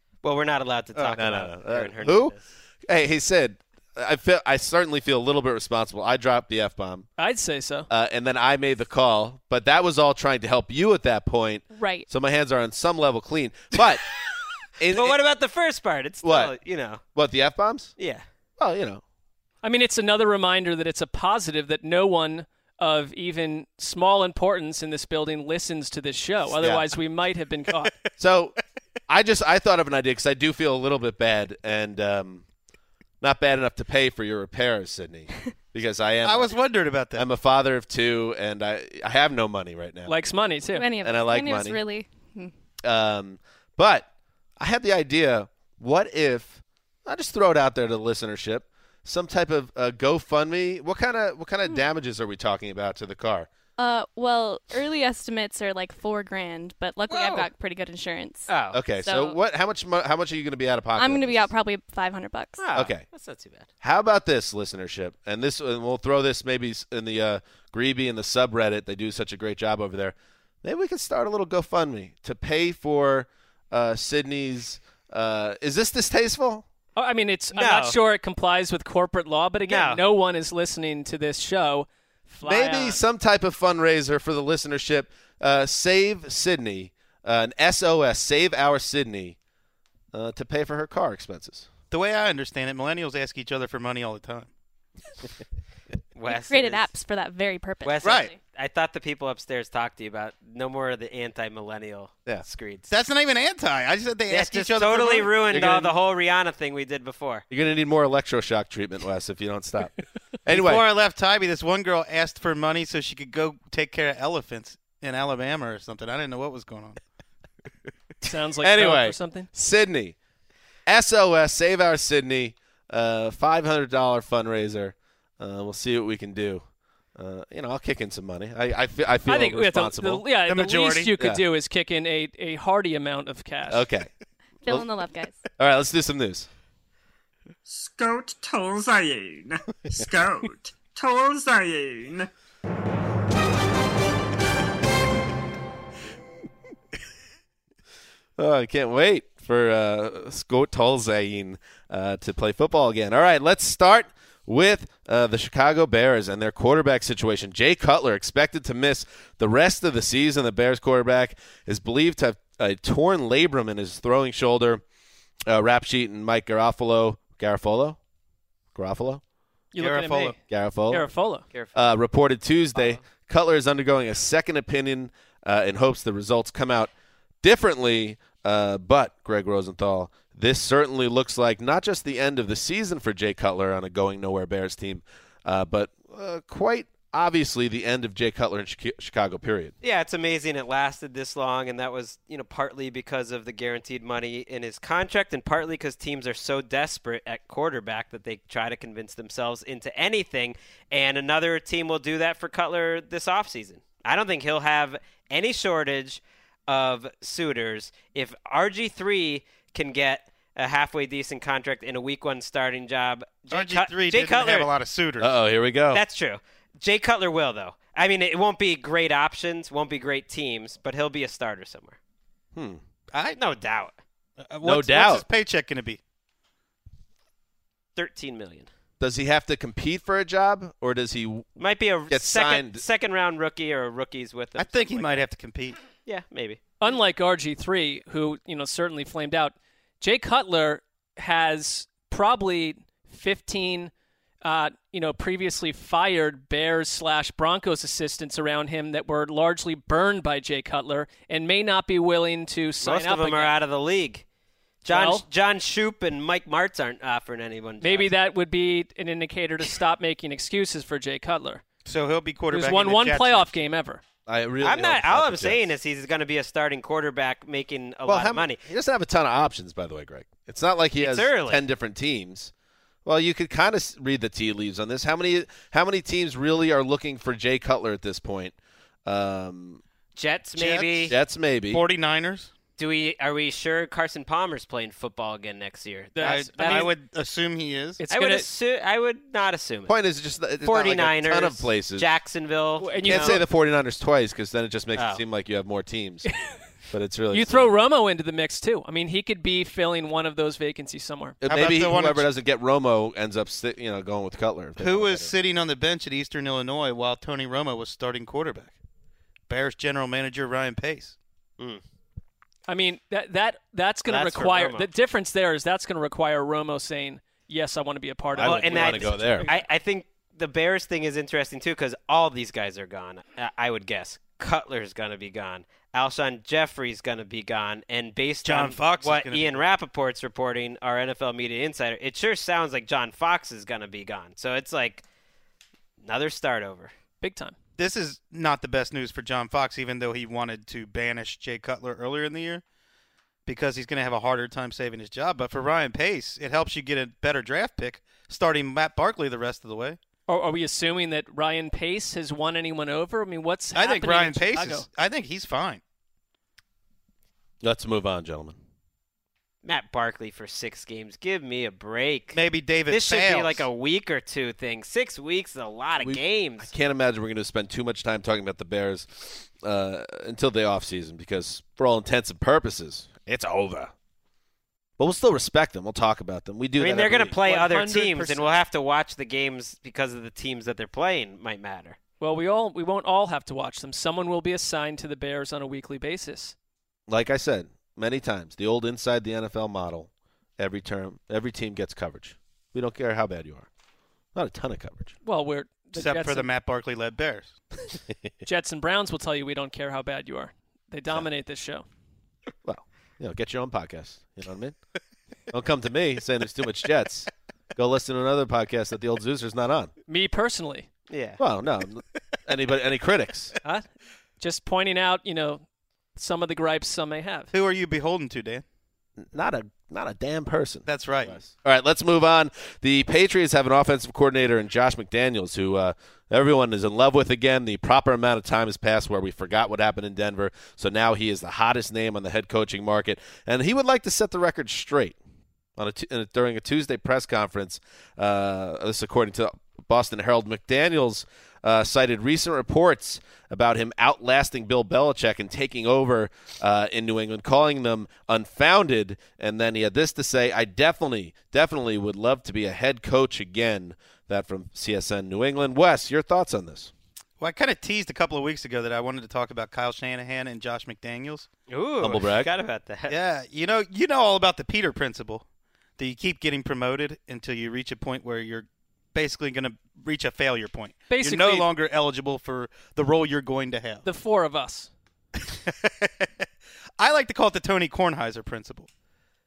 Well, we're not allowed to talk No, no, about no. Aaron Uh, Hernandez. who? Hey, he said. I feel. I certainly feel a little bit responsible. I dropped the f bomb, I'd say so. uh, and then I made the call. But that was all trying to help you at that point. Right. So my hands are on some level clean. But. In, But what about the first part? It's still, What? you know, what the f bombs? yeah. Well, you know. I mean, it's another reminder that it's a positive that no one of even small importance in this building listens to this show. Otherwise, we might have been caught. So I just I thought of an idea because I do feel a little bit bad and um, not bad enough to pay for your repairs, Sydney, because I am. I was wondering about that. I'm a father of two, and I I have no money right now. Likes money too. Any of And us. I like Any of money. really. Hmm. Um, but I had the idea. What if I just throw it out there to the listenership? Some type of uh, GoFundMe. What kind of what kind Hmm. of damages are we talking about to the car? Uh, well, early estimates are like four grand, but luckily I've got pretty good insurance. Oh, Okay, so, So- what? How much? mo- How much are you going to be out of pocket? I'm going to be out probably 500 bucks. Oh, Okay. that's not too bad. How about this listenership? And this, and we'll throw this maybe in the uh, Greeby and the subreddit. They do such a great job over there. Maybe we can start a little GoFundMe to pay for uh, Sydney's. Uh, is this distasteful? Oh, I mean, it's. I'm not sure it complies with corporate law, but again, No. no, one is listening to this show. Fly Maybe on. some type of fundraiser for the listenership. Uh, save Sydney, uh, an SOS, save our Sydney, uh, to pay for her car expenses. the way I understand it, millennials ask each other for money all the time. Wes Created is- apps for that very purpose. Wes, Right. I thought the people upstairs talked to you about no more of the anti-millennial Yeah. screeds. That's not even anti. I just said they That's just each other. for totally money. ruined You're all gonna- the whole Rihanna thing we did before. You're going to need more electroshock treatment, Wes, if you don't stop. anyway, Before I left Tybee, this one girl asked for money so she could go take care of elephants in Alabama or something. I didn't know what was going on. sounds like Anyway. or something. Sydney. SOS, Save Our Sydney, uh, $500 fundraiser. Uh, we'll see what we can do. Uh, you know, I'll kick in some money. I, I feel, I feel I think yeah, the, responsible. the, yeah, The the, least you could Yeah. do is kick in a, a hearty amount of cash. okay. Fill in the love, guys. All right, let's do some news. Scout Tolzayin. Scout Tolzayin. Oh, I can't wait for uh, Scott Tolzien uh, to play football again. All right, let's start with uh, the Chicago Bears and their quarterback situation. Jay Cutler expected to miss the rest of the season. The Bears quarterback is believed to have a torn labrum in his throwing shoulder. Uh, rap sheet and Mike Garofalo, Garofalo, Garofalo, You looking at me? Garofalo, Garofalo. uh, reported Tuesday. Cutler is undergoing a second opinion uh, in hopes the results come out differently. Uh, but Greg Rosenthal, this certainly looks like not just the end of the season for Jay Cutler on a going nowhere Bears team, uh, but uh, quite obviously the end of Jay Cutler in Chicago. Period. Yeah, it's amazing it lasted this long, and that was you know partly because of the guaranteed money in his contract, and partly because teams are so desperate at quarterback that they try to convince themselves into anything. And another team will do that for Cutler this offseason. I don't think he'll have any shortage of suitors if RG three can get a halfway decent contract in a week one starting job. Jay RG3 Cut- Jay didn't Cutler, have a lot of suitors. Uh oh, here we go. That's true. Jay Cutler will though. I mean, it won't be great options, won't be great teams, but he'll be a starter somewhere. Hmm. I No doubt. uh, No doubt. What's his paycheck going to be? Thirteen million. Does he have to compete for a job, or does he? Might be a Get second signed. second round rookie or a rookies with him. I think he something might like have to compete. That. Yeah, maybe. Unlike RG3, who you know certainly flamed out, Jay Cutler has probably 15, uh, you know, previously fired Bears slash Broncos assistants around him that were largely burned by Jay Cutler and may not be willing to sign Most up of them again. are out of the league. John Well- John Shoop and Mike Martz aren't offering anyone. Maybe that would be an indicator to stop making excuses for Jay Cutler, So he'll be quarterback. who's won one playoff game ever. I really. I'm not. All I'm Jets. saying is he's going to be a starting quarterback, making a well, lot how of money. He doesn't have a ton of options, by the way, Greg. It's not like he It's has early. ten different teams. Well, you could kind of read the tea leaves on this. How many how many teams really are looking for Jay Cutler at this point? Um, Jets, maybe. Jets, maybe. 49ers. Do we? Are we sure Carson Palmer's playing football again next year? I, That's- I, would assume he is. It's I would gonna, assume. I would not assume it. Point is just that it's not like 49ers, a ton of places. Jacksonville. and you you can't know, say the 49ers twice because then it just makes Oh. it seem like you have more teams. but it's really you throw Romo into the mix too. I mean, he could be filling one of those vacancies somewhere. How Maybe about whoever in- doesn't get Romo ends up sti- you know going with Cutler. Who was sitting on the bench at Eastern Illinois while Tony Romo was starting quarterback? Bears general manager Ryan Pace. Hmm. I mean, that that that's going to require the difference there is that's going to require Romo saying, "Yes, I want to be a part of I it." Well, would and want to go there. I, I think the Bears thing is interesting too because all these guys are gone. I, I would guess Cutler's going to be gone. Alshon Jeffery's going to be gone. And based John on Fox what gonna Ian Rapoport's reporting, our NFL media insider, it sure sounds like John Fox is going to be gone. So it's like another start over. Big time. This is not the best news for John Fox, even though he wanted to banish Jay Cutler earlier in the year because he's going to have a harder time saving his job. But for Ryan Pace, it helps you get a better draft pick starting Matt Barkley the rest of the way. Or are we assuming that Ryan Pace has won anyone over? I mean, what's I think Ryan Pace is, I think he's fine. Let's move on, gentlemen. Matt Barkley for six games. Give me a break. Maybe David this should be like a week or two thing. Six weeks is a lot of We- games. I can't imagine we're going to spend too much time talking about the Bears uh, until the offseason because, for all intents and purposes, it's over. But we'll still respect them. We'll talk about them. We do. I mean, that they're going to week. play other teams, and we'll have to watch the games because of the teams that they're playing. Might matter. Well, we all we won't all have to watch them. Someone will be assigned to the Bears on a weekly basis. Like I said many times, the old inside the NFL model. Every term, every team gets coverage. We don't care how bad you are. Not a ton of coverage. Well, we're except Jets for the and, Matt Barkley led Bears. Jets and Browns will tell you we don't care how bad you are. They dominate this show. Well, you know, get your own podcast. You know what I mean? don't come to me saying there's too much Jets. Go listen to another podcast that the old Zooser's not on. Me personally, Yeah. Well, no. Anybody? Any critics? huh? Just pointing out, you know, some of the gripes some may have. Who are you beholden to, Dan? Not a not a damn person. That's right. All right, let's move on. The Patriots have an offensive coordinator in Josh McDaniels, who uh, everyone is in love with again. The proper amount of time has passed where we forgot what happened in Denver, so now he is the hottest name on the head coaching market, and he would like to set the record straight. On a t- in a- during a Tuesday press conference, uh, this according to Boston Herald, McDaniels uh, cited recent reports about him outlasting Bill Belichick and taking over uh, in New England, calling them unfounded. And then he had this to say I definitely, definitely would love to be a head coach again. That from CSN New England. Wes, your thoughts on this? Well, I kind of teased a couple of weeks ago that I wanted to talk about Kyle Shanahan and Josh McDaniels. Ooh, Humble brag. Forgot about that. Yeah, you know, you know all about the Peter principle. That you keep getting promoted until you reach a point where you're basically going to reach a failure point. Basically- you're no longer eligible for the role you're going to have. The four of us. I like to call it the Tony Kornheiser principle.